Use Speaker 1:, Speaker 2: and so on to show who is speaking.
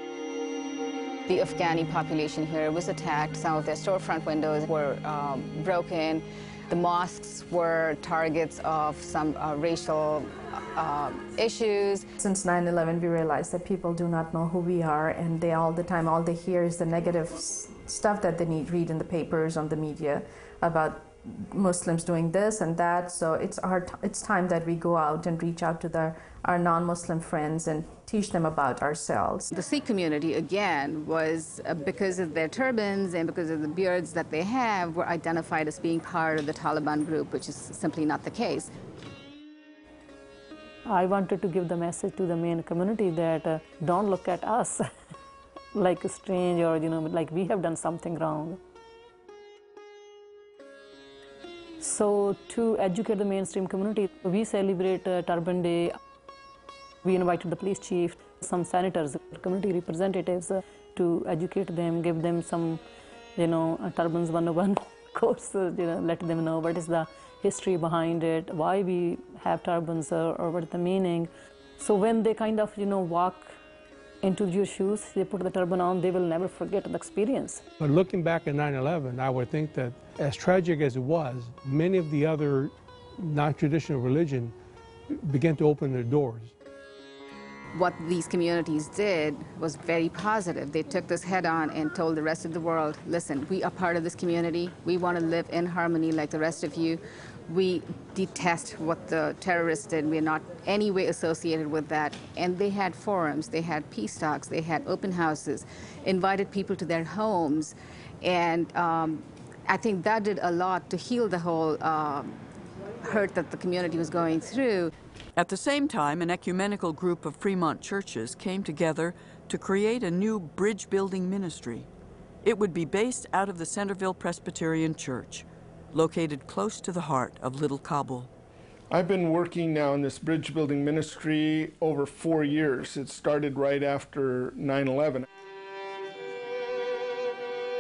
Speaker 1: The Afghani population here was attacked. Some of their storefront windows were um, broken. The mosques were targets of some uh, racial uh, issues.
Speaker 2: Since 9-11, we realized that people do not know who we are, and they all the time, all they hear is the negative stuff that they need read in the papers, on the media, about Muslims doing this and that. So it's our it's time that we go out and reach out to the, our non-Muslim friends and teach them about ourselves.
Speaker 1: The Sikh community, again, was uh, because of their turbans and because of the beards that they have, were identified as being part of the Taliban group, which is simply not the case.
Speaker 3: I wanted to give the message to the main community that uh, don't look at us like strange or you know like we have done something wrong. So to educate the mainstream community, we celebrate uh, Turban Day. We invited the police chief, some senators, community representatives uh, to educate them, give them some, you know, turbans 101 course, uh, you know, let them know what is the history behind it, why we have turbans or, or what is the meaning. So when they kind of, you know, walk into your shoes, they put the turban on, they will never forget the experience.
Speaker 4: But looking back at 9-11, I would think that as tragic as it was, many of the other non-traditional religion began to open their doors.
Speaker 1: What these communities did was very positive. They took this head on and told the rest of the world, listen, we are part of this community. We want to live in harmony like the rest of you we detest what the terrorists did. We're not any way associated with that. And they had forums, they had peace talks, they had open houses, invited people to their homes. And um, I think that did a lot to heal the whole uh, hurt that the community was going through.
Speaker 5: At the same time, an ecumenical group of Fremont churches came together to create a new bridge building ministry. It would be based out of the Centerville Presbyterian Church located close to the heart of Little Kabul.
Speaker 6: I've been working now in this bridge building ministry over four years. It started right after 9 11.